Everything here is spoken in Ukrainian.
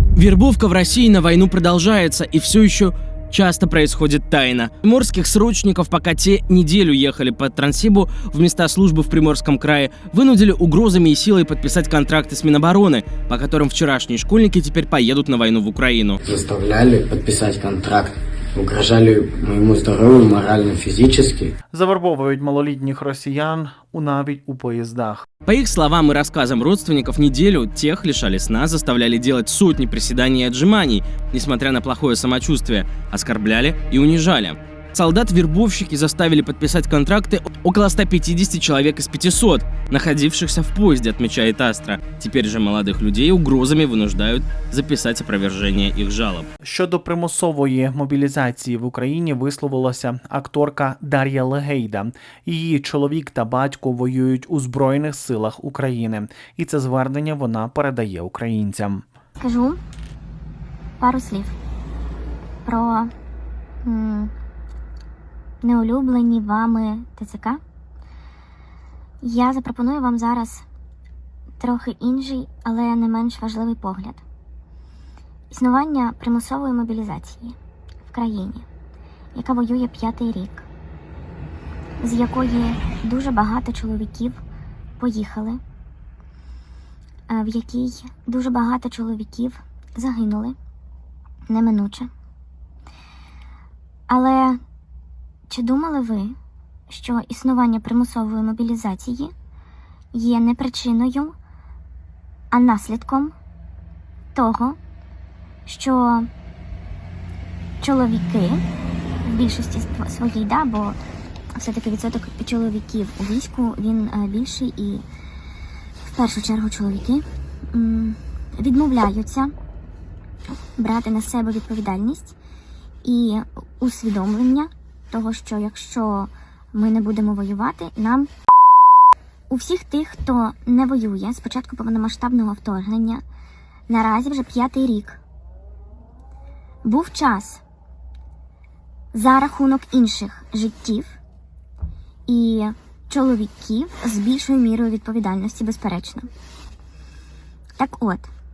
Вербовка в России на войну продолжается и все еще часто происходит тайно. Приморских срочников, пока те неделю ехали по Транссибу в места службы в Приморском крае, вынудили угрозами и силой подписать контракты с Минобороны, по которым вчерашние школьники теперь поедут на войну в Украину. заставляли подписать контракт, угрожали моему здоровью морально, физически. Завербовывают малолетних россиян, унавить у поездах. По их словам и рассказам родственников, неделю тех лишали сна, заставляли делать сотни приседаний и отжиманий, несмотря на плохое самочувствие, оскорбляли и унижали. Солдат-вербовщики заставили подписать контракты около 150 человек из 500, находившихся в поезде, отмечает Астра. Теперь же молодых людей угрозами вынуждают записать опровержение их жалоб. Щодо примусової мобілізації в Україні висловилася акторка Дар'я Легейда. Її чоловік та батько воюють у збройних силах України, і це звернення вона передає українцям. Скажу пару слів про неулюблені вами ТЦК. Я запропоную вам зараз трохи інший, але не менш важливий погляд. Існування примусової мобілізації в країні, яка воює п'ятий рік, з якої дуже багато чоловіків поїхали, е, в якій дуже багато чоловіків загинули неминуче. Але чи думали ви, що існування примусової мобілізації є не причиною, а наслідком того, що чоловіки в більшості ст- своїй, да, бо все-таки відсоток чоловіків у війську він е, більший і в першу чергу чоловіки відмовляються брати на себе відповідальність і усвідомлення того, що якщо ми не будемо воювати, нам у всіх тих, хто не воює з початку повномасштабного вторгнення, наразі вже п'ятий рік. Був час за рахунок інших життів і чоловіків з більшою мірою відповідальності, безперечно. Так от,